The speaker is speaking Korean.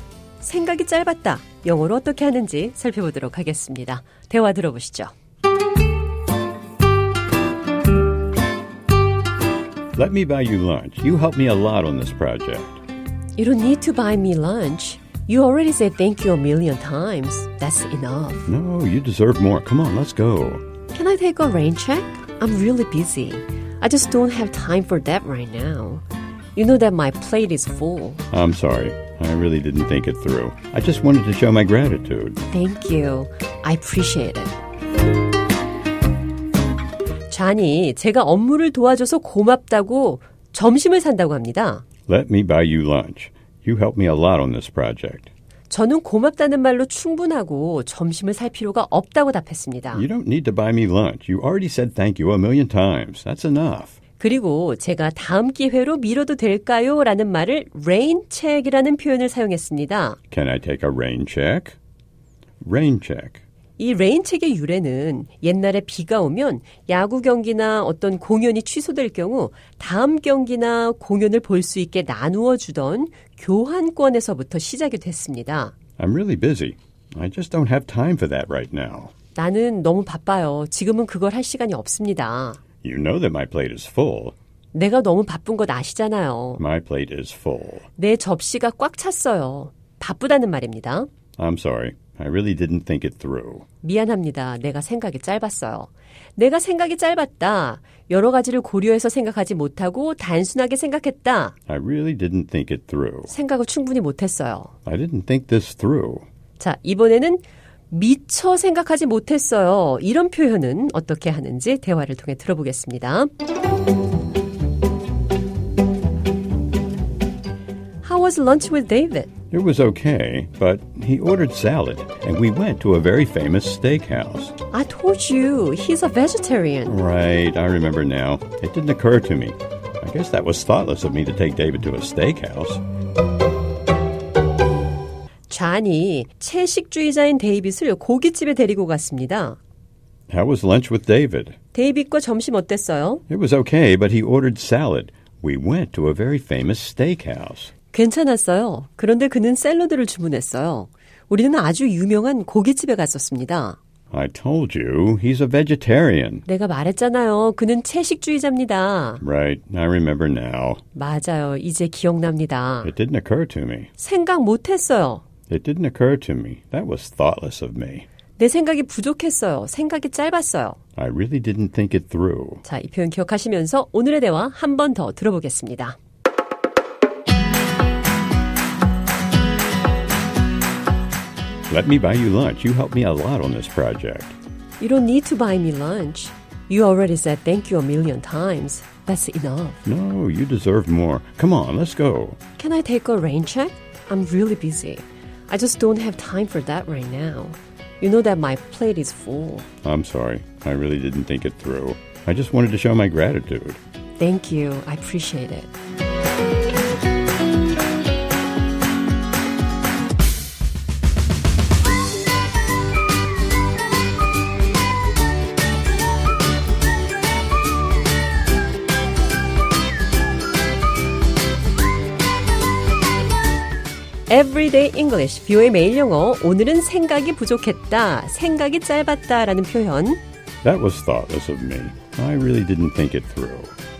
생각이 짧았다. 영어로 어떻게 하는지 살펴보도록 하겠습니다. 대화 들어보시죠. Let me buy you lunch. You helped me a lot on this project. You don't need to buy me lunch. You already said thank you a million times. That's enough. No, you deserve more. Come on, let's go. Can I take a rain check? I'm really busy. I just don't have time for that right now. You know that my plate is full. I'm sorry. I really didn't think it through. I just wanted to show my gratitude. Thank you. I appreciate it. 잔이 제가 업무를 도와줘서 고맙다고 점심을 산다고 합니다. Let me buy you lunch. You helped me a lot on this project. 저는 고맙다는 말로 충분하고 점심을 살 필요가 없다고 답했습니다. You don't need to buy me lunch. You already said thank you a million times. That's enough. 그리고 제가 다음 기회로 미뤄도 될까요? 라는 말을 rain check이라는 표현을 사용했습니다. Can I take a rain check? Rain check. 이 레인책의 유래는 옛날에 비가 오면 야구 경기나 어떤 공연이 취소될 경우 다음 경기나 공연을 볼 수 있게 나누어 주던 교환권에서부터 시작이 됐습니다. I'm really busy. I just don't have time for that right now. 나는 너무 바빠요. 지금은 그걸 할 시간이 없습니다. You know that my plate is full. 내가 너무 바쁜 것 아시잖아요. My plate is full. 내 접시가 꽉 찼어요. 바쁘다는 말입니다. I'm sorry. I really didn't think it through. 미안합니다. 내가 생각이 짧았어요. 내가 생각이 짧았다. 여러 가지를 고려해서 생각하지 못하고 단순하게 생각했다. I really didn't think it through. 생각을 충분히 못했어요. I didn't think this through. 자, 이번에는 미처 생각하지 못했어요. 이런 표현은 어떻게 하는지 대화를 통해 들어보겠습니다. How was lunch with David? It was okay, but he ordered salad, and we went to a very famous steakhouse. I told you he's a vegetarian. Right, I remember now. It didn't occur to me. I guess that was thoughtless of me to take David to a steakhouse. 잔이 채식주의자인 데이빗을 고깃집에 데리고 갔습니다. How was lunch with David? 데이빗과 점심 어땠어요? It was okay, but he ordered salad. We went to a very famous steakhouse. 괜찮았어요. 그런데 그는 샐러드를 주문했어요. 우리는 아주 유명한 고깃집에 갔었습니다. I told you, he's a vegetarian. 내가 말했잖아요. 그는 채식주의자입니다. Right, I remember now. 맞아요. 이제 기억납니다. It didn't occur to me. 생각 못했어요. It didn't occur to me. That was thoughtless of me. 내 생각이 부족했어요. 생각이 짧았어요. I really didn't think it through. 자, 이 표현 기억하시면서 오늘의 대화 한 번 더 들어보겠습니다. Let me buy you lunch. You helped me a lot on this project. You don't need to buy me lunch. You already said thank you a million times. That's enough. No, you deserve more. Come on, let's go. Can I take a rain check? I'm really busy. I just don't have time for that right now. You know that my plate is full. I'm sorry. I really didn't think it through. I just wanted to show my gratitude. Thank you. I appreciate it. Everyday English, 뷰의 매일 영어. 오늘은 생각이 부족했다, 생각이 짧았다라는 표현, That was thoughtless of me. I really didn't think it through.